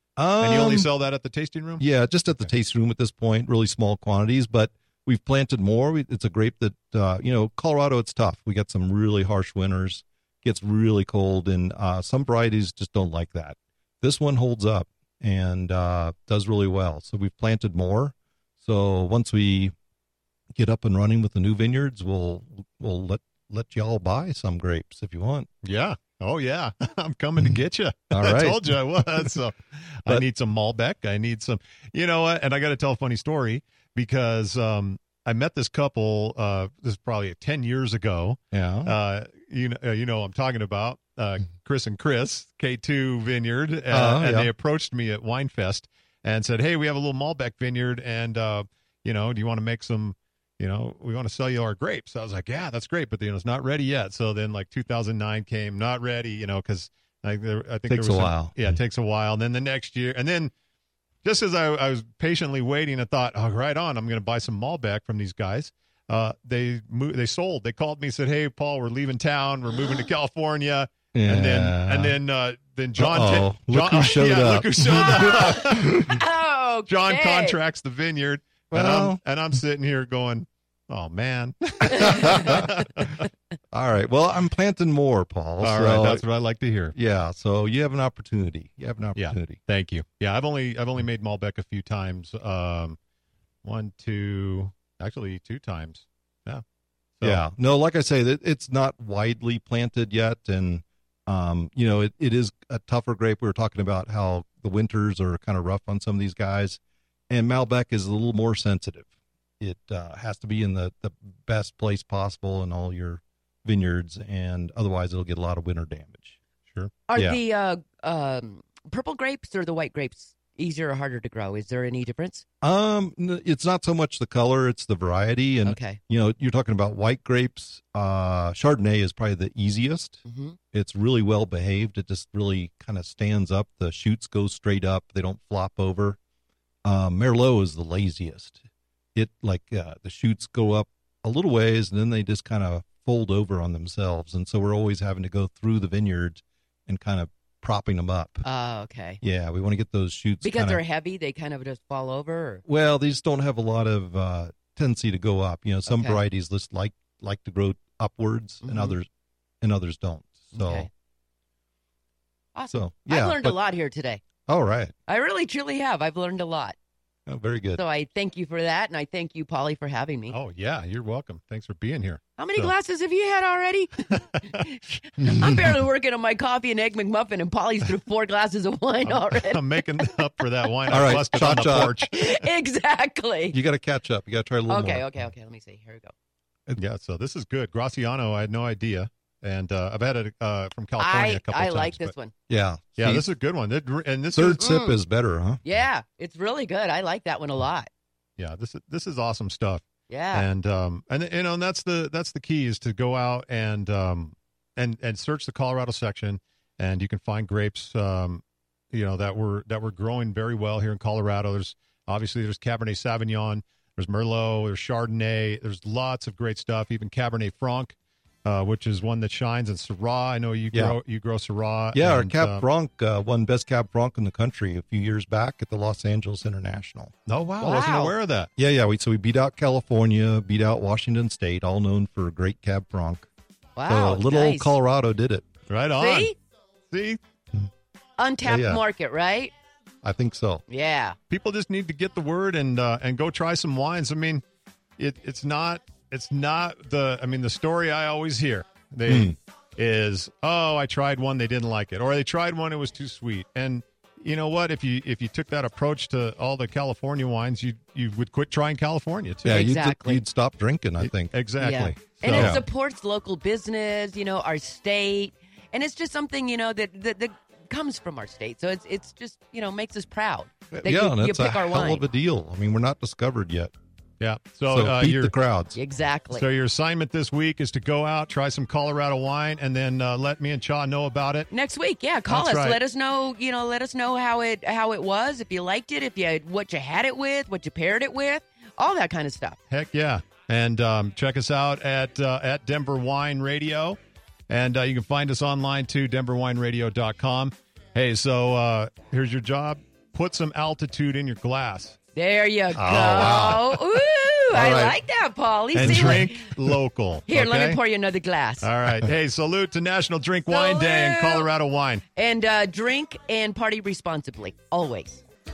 Um, And you only sell that at the tasting room? yeah, just at the taste room at this point, really small quantities, but we've planted more. We, it's a grape that, uh, you know, Colorado, it's tough. We got some really harsh winters, gets really cold, and uh, some varieties just don't like that. This one holds up and uh, does really well. So we've planted more. So once we get up and running with the new vineyards, we'll we'll let let y'all buy some grapes if you want. Yeah. Oh yeah. I'm coming to get you. Mm-hmm. All I right. told you I was. So I But- need some Malbec. I need some, you know what? And I got to tell a funny story because um, I met this couple. Uh, this is probably ten years ago. Yeah. Uh, you know, uh, you know, what I'm talking about uh, Chris and Chris K2 Vineyard, uh, Uh-huh, and yeah. they approached me at Winefest and said, "Hey, we have a little Malbec vineyard, and uh, you know, do you want to make some?" You know, we want to sell you our grapes. I was like, yeah, that's great, but you know, it's not ready yet. So then, like 2009 came, not ready. You know, because I, there, I think there Takes was a some- while. yeah, it takes a while. And then the next year, and then just as I, I was patiently waiting, I thought, oh, right on, I'm going to buy some Malbec from these guys. Uh, they mo- they sold. They called me, said, "Hey, Paul, we're leaving town. We're moving to California." And then and then uh, then John, Uh-oh. ta- Look John- who showed yeah, up. Look who showed up. Oh, John contracts the vineyard, and I'm Well. and I'm sitting here going, "Oh man, All right. Well, I'm planting more, all Paul. right, so, that's what I like to hear." yeah. So you have an opportunity. You have an Yeah. opportunity. Thank you. Yeah, I've only I've only made Malbec a few times. Um, one, two, Actually, two times. Yeah. So, Yeah. No, like I say, that it's not widely planted yet, and um, you know, it, it is a tougher grape. We were talking about how the winters are kind of rough on some of these guys, and Malbec is a little more sensitive. It uh, has to be in the the best place possible in all your vineyards, and otherwise, it'll get a lot of winter damage. Sure. Are Yeah. the uh, um, purple grapes or the white grapes easier or harder to grow? Is there any difference? Um, n- it's not so much the color; it's the variety, and okay. you know, you're talking about white grapes. Uh, Chardonnay is probably the easiest. hmm it's really well behaved. It just really kind of stands up. The shoots go straight up. They don't flop over. Uh, Merlot is the laziest. It like uh, the shoots go up a little ways and then they just kind of fold over on themselves. And so we're always having to go through the vineyard and kind of propping them up. Oh, okay. yeah, we want to get those shoots Because kinda- they're heavy, they kind of just fall over. Or, well, they just don't have a lot of uh, tendency to go up. You know, some Okay. varieties just like like to grow upwards, Mhm. and others and others don't. So, Okay. Awesome. so yeah, I've learned but- a lot here today. All right. I really, truly have. I've learned a lot. Oh, very good. So I thank you for that, and I thank you, Polly, for having me. oh, yeah. You're welcome. Thanks for being here. How many so- glasses have you had already? I'm barely working on my coffee and egg McMuffin, and Polly's through four glasses of wine Oh. already. I'm making up for that wine All I right, busted on the cha-cha. porch. exactly. you got to catch up. You got to try a little Okay, more. okay, okay. Let me see. Here we go. Yeah, so this is good. Graciano, I had no idea. And uh, I've had it uh, from California a I, couple I times. like this but- one. Yeah. Yeah, See, this is a good one. It- And this third is sip Mm. is better, huh? Yeah, it's really good. I like that one a lot. yeah, this is this is awesome stuff. Yeah. And um and you know and that's the that's the key is to go out and um and and search the Colorado section and you can find grapes um you know that were that were growing very well here in Colorado. There's obviously there's Cabernet Sauvignon, there's Merlot, there's Chardonnay, there's lots of great stuff. Even Cabernet Franc, uh, which is one that shines, and Syrah. I know you Yeah. grow you grow Syrah. Yeah, our and, Cab um, Franc uh, won Best Cab Franc in the country a few years back at the Los Angeles International. Oh wow, I wasn't Wow. aware of that. Yeah, yeah. We so we beat out California, beat out Washington State, all known for great Cab Franc. wow. so uh, little nice. old Colorado did it. Right on. See? See? Untapped Yeah, yeah. market, right? I think so. Yeah. people just need to get the word and uh, and go try some wines. I mean, it, it's not it's not the I mean the story I always hear they Hmm. is oh I tried one they didn't like it or they tried one it was too sweet and you know what if you if you took that approach to all the California wines you you would quit trying California too. Yeah, Exactly. you'd, you'd stop drinking. I think. exactly. Yeah. And it So- supports local business, you know, our state. And it's just something, you know, that that, that comes from our state. So it's it's just, you know, makes us proud. That Uh, yeah, you, and you it's a pick our hell wine. of a deal. I mean, we're not discovered yet, yeah. So, so uh, beat you're the crowds. Exactly. So your assignment this week is to go out, try some Colorado wine, and then uh, let me and Cha know about it. Next week, yeah, call That's us. right. Let us know, you know, let us know how it how it was, if you liked it, if you what you had it with, what you paired it with, all that kind of stuff. Heck yeah. And um, check us out at uh, at Denver Wine Radio. And uh, you can find us online too, denverwineradio.com. Hey, so uh, here's your job put some altitude in your glass There you Oh, go. wow. Ooh, I right. like that, Paulie. and See what- drink local. Here, let okay? me pour you another glass. All right. Hey, salute to National Drink Wine Day and Salute. Colorado Wine. And uh, drink and party responsibly, always.